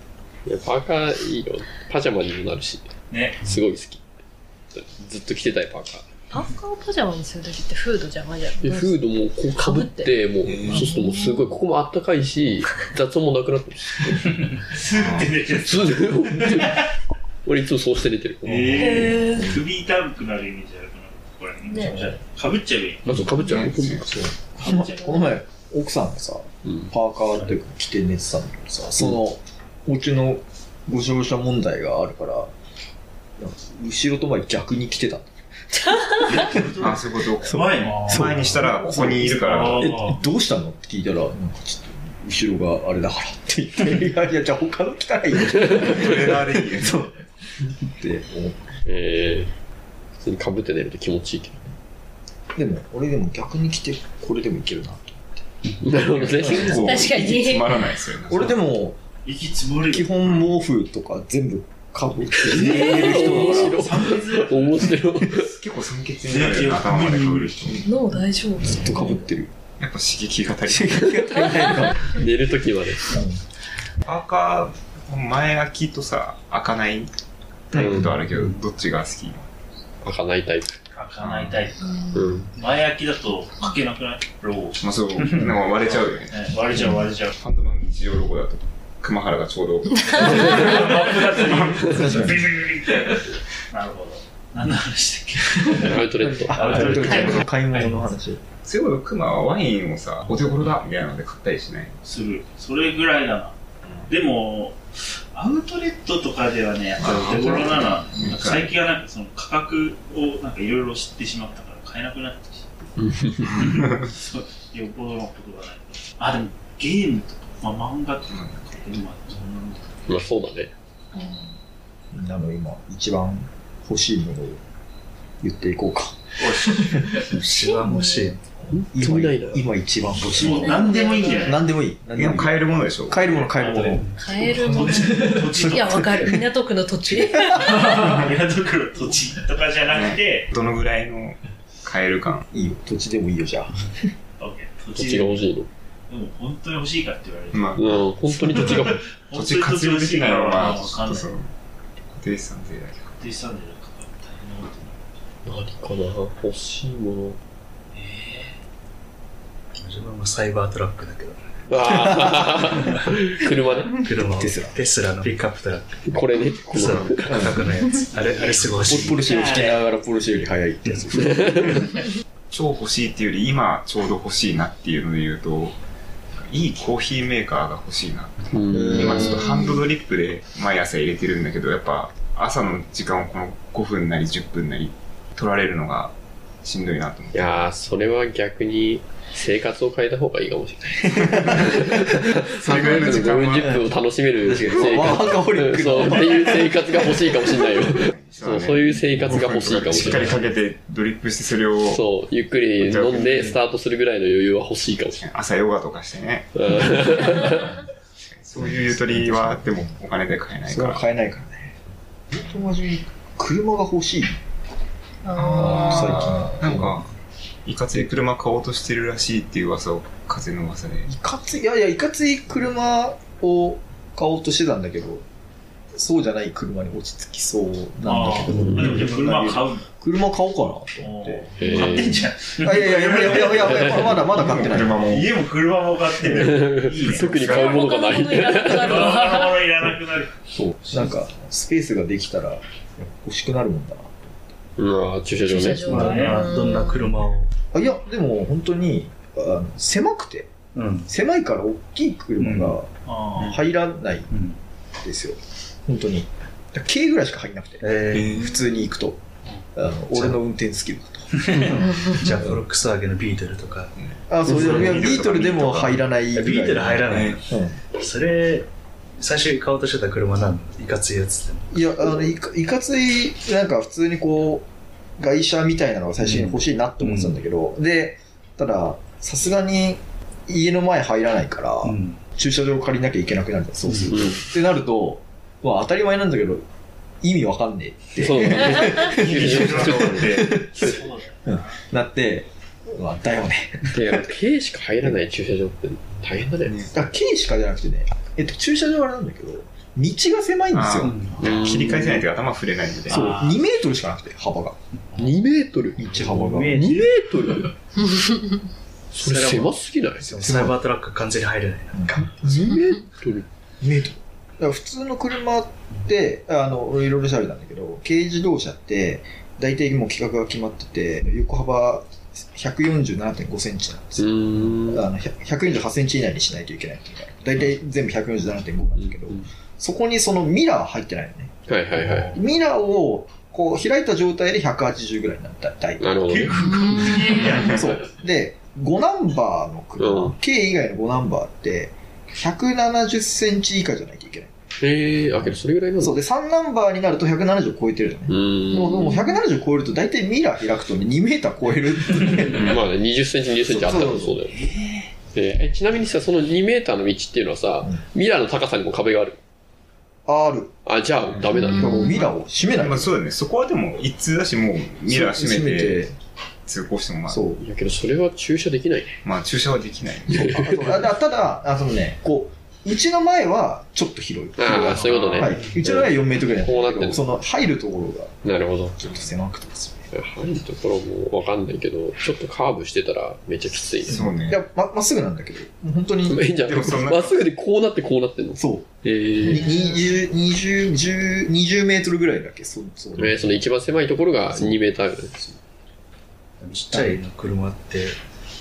いやパーカーいいよパジャマにもなるしねすごい好きずっと着てたいパーカーパーカーをパジャマにするときってフード邪魔じゃんでフードもこうかぶってもうそうするともうすごいここもあ ったかいし雑音もなくなってるしスーって出てるずっと俺いつもそうして出てる。えへー、首痛くなるイメージあるかな、これ。ねかぶっちゃえばいい。あ、そう、かぶっちゃうのこのこの前、奥さんがさ、うん。パーカーっていうか着て寝てたんだけどさ、その、お家のごしゃごしゃ問題があるから、なんか後ろと前逆に着てたんだあ、そういうこ怖いと。前にしたら、ここにいるから。え、どうしたのって聞いたら、なんかちょっと、後ろがあれだからって言って、いやいや、じゃあ他の着たらいいよっトレーナーでいいよ。て思っえー、普通にかぶって寝ると気持ちいいけたでも、俺でも逆に着て、これでもいけるなど。と。なるほ どね。確確かにつまらないですよね。俺でも、息積もる基よ。本毛布とか全部かぶって寝る人面白い。面白い。結構酸欠になるよね頭まで被る人。脳大丈夫ずっとかぶってる。やっぱ刺激が足りない。寝るときまで。パーカー、前開きとさ、開かないタイプとあるけど、どっちが好き開かないタイ開かないタイプ。うん。プ。前開きだと書けなくないロゴ。まあそう、なんか割れちゃうよね。ね割れちゃう割れちゃう。パンダの日常ロゴだと、熊原がちょうど、マップだったり、確かにビビビビって。なるほど。何の話だっアウトレット。あアウトレット買い物買い物の話。そういうこと熊はワインをさ、お手頃だみたいなので買ったりしない。けする。それぐらいだな。でも、アウトレットとかではね、やっぱりお手頃なのはうんなんか最近はなんかその価格をなんかいろいろ知ってしまったから買えなくなってき て。そうよっぽどのことがないと。あ、でもゲームとか、まあ、漫画とかなんか買ってるのもあるそんなもんだまあそうだね。みんなの今、一番欲しいものを言っていこうか。一番欲しい。当今にないな、今一番欲しいももうの。何でもいいんじゃない何でもいい。何ででももいい。買えるものでしょ買えるもの買えるも買えるの。買えるも土 ん地、土地といや、か、わかる。港区の土地。港区の土地とかじゃなくて、どのぐらいの買える感。いいよ。土地でもいいよ、じゃあ。土土地地がで欲しいの。も本当に欲しいかって言われる。まあ、うん、本当に土地が。土地活用できないのは、わちょかっとんないそ。の、固定資産税だけ固定資産税がかかる大変なことにな何る。かな欲しいも自分はサイバートラックだけど。の。あー 車ね。車をテスラテスラのピックアップトラック。これね。こそうの、価格のやつ。あれ、あれすごい欲しい。ポルシェを引きながらポルシェより早いってやつ。超欲しいっていうより、今ちょうど欲しいなっていうので言うと、いいコーヒーメーカーが欲しいな。うん今ちょっとハンドドリップで毎朝入れてるんだけど、やっぱ朝の時間をこの5分なり10分なり取られるのがしんどいなと思っいて。やー、それは逆に生活を変えた方がいいかもしれない。それぐらいの時間は。 50分を楽しめる生 にワ活。ーカホリックそう、っていう生活が欲しいかもしれないよ。そう、そういう生活が欲しいかもししっかれりない。かけてドリップしてそれをそう、ゆっくり飲んでスタートするぐらいの余裕は欲しいかもし朝ヨガとかしてね。れない。うんそういうゆとりはでもお金で買えないそかれはら。買えないからね。本当マジに車が欲しい。あ最近なんか、いかつい車買おうとしてるらしいっていう噂を風の噂で。いかつい、いやいや、いかつい車を買おうとしてたんだけど、そうじゃない車に落ち着きそうなんだあけど、ーあ、でもじゃあ車買うんだ。車買おうかなと思っおーて。へー買ってんじゃん。いやいやいやいやいやいやいや、まだまだ買ってない。車も。家も車も買ってる。いいね。 特に買うものがない。いらなくな他るのわものいらなくなる。そう。なんか、スペースができたら欲しくなるもんだな。うわ駐車場駐ね。車場まあね、どんな車を。あいや、でも本当に、あの狭くて、うん。狭いから大きい車があ入らないんうん。ですよ。本当に。だから軽ぐらいしか入んなくて、ええー普通に行くと。あの俺の運転スキルだと。ー、じゃあ、フォルクスワーゲンのビートルとか。あ、そういそうや、ビートビートルとかルでも入らないいぐやらい。ビートル入らない。うそれ、最初に買おうとしてた車なんいかついやつでも。ん。いや、あの、いかいかつい、なんか普通にこう、外車みたいなのが最初に欲しいなって思ってたんだけど、で、ただ、さすがに家の前入らないから、ん。駐車場借りなきゃいけなくなるんだそうするとうん。ってなると、まあ当たり前なんだけど、意味わかんねえってそうだね。あ。いいねちょっ そうだねなって、まあだよね。いや、軽しか入らない駐車場って大変だね。だから軽しかじゃなくてね、えっと、駐車場はあれなんだけど、道が狭いんですうよ。切り返せないというか頭触れないみたいそう、な。あー2メートルしかなくて、幅が。 2メートル道幅見が。え2てメるートルそれ狭すぎないサイバートラック完全に入れないな。 2メートル2メートから普通の車って、あの、俺いろいろ調べたんだけど、軽自動車って、大体もう規格が決まってて、横幅147.5センチなんですよ。んあの100 148センチ以内にしないといけないっていうか、大体全部147.5なんだけど、そこにそのミラーは入ってないよね。はいはいはい。ミラーをこう開いた状態で180ぐらいになった、大体。なるほどね。そう。で、5ナンバーのう車ん、 K 以外の5ナンバーって、170センチ以下じゃないといけない。へえ、あ、けどそれぐらいなんだ。そう。で、3ナンバーになると170超えてるじゃない。うーん。もうもう170超えると大体ミラー開くと2メーター超えるっていうねまあね、20センチ、20センチあったらそうだよ。えーえちなみにさ、その2メーターの道っていうのはさ、ミラーの高さにも壁がある。 R。あ、じゃあダメなんだ。だからもうミラーを閉めない。まあそうだね。そこはでも一通だし、もうミラー閉めて通行してもま あ、そう。いやけどそれは駐車できないね。まあ駐車はできない。あそうあだただ、あそのね、こう、うちの前はちょっと広い。ああ、そういうことね。はいうちの前は4メートルぐらいこうなだってけどんのその入るところながるほど。ちょっと狭くてですね。入るところもわかんないけど、ちょっとカーブしてたらめっちゃきついね。そういね。や、ま、まっすぐなんだけど、もう本当に、いいん じゃん。でもそんなまっすぐでこうなってこうなってんの。そう。えー、に20、20、10 20メートルぐらいだっけそう、そう。えーその一番狭いところが2メーターぐらい。ちっちゃい車って、や